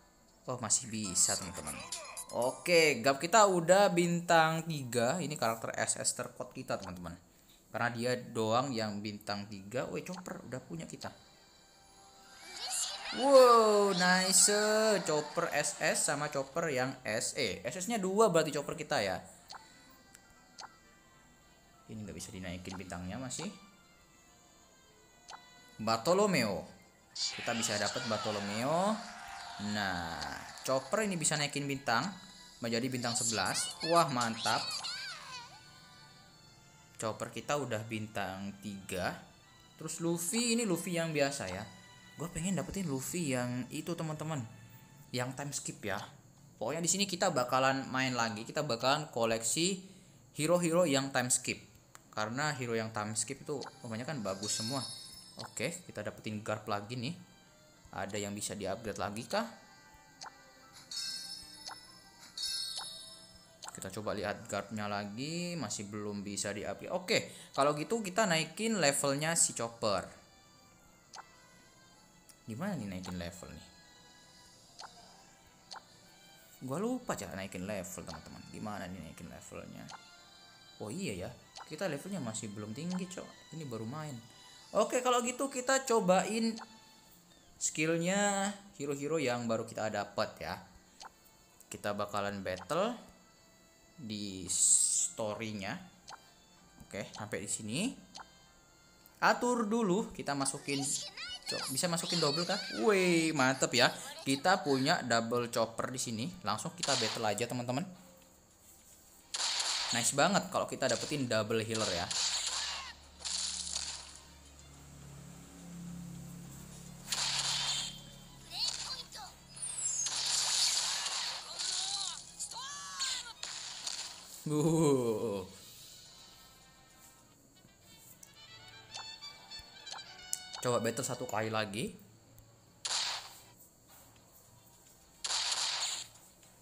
oh masih bisa teman-teman Oke, gap kita udah bintang 3. Ini karakter SS terkot kita, teman-teman. Karena dia doang yang bintang 3. Woi, chopper udah punya kita. Wow, nice. Chopper SS sama chopper yang SE. SS-nya dua berarti chopper kita ya. Ini nggak bisa dinaikin bintangnya masih. Bartolomeo. Kita bisa dapat Bartolomeo. Nah, chopper ini bisa naikin bintang menjadi bintang 11 wah mantap. Chopper kita udah bintang 3 terus Luffy ini Luffy yang biasa ya. Gue pengen dapetin Luffy yang itu teman-teman. Yang time skip ya. Pokoknya di sini kita bakalan main lagi. Kita bakalan koleksi hero-hero yang time skip karena hero yang time skip itu kebanyakan bagus semua. Oke kita dapetin garp lagi nih. Ada yang bisa di upgrade lagi kah? Kita coba lihat guardnya lagi masih belum bisa di upgrade oke kalau gitu kita naikin levelnya si chopper. Gimana nih naikin level nih? Gua lupa cara naikin level teman-teman. Gimana nih naikin levelnya oh iya ya kita levelnya masih belum tinggi cok ini baru main oke kalau gitu kita cobain skillnya hero-hero yang baru kita dapat ya kita bakalan battle di storynya oke sampai di sini atur dulu kita masukin bisa masukin double kah? Wih, mantep ya. Kita punya double chopper di sini. Langsung kita battle aja, teman-teman. Nice banget kalau kita dapetin double healer ya. Uh. coba battle satu kali lagi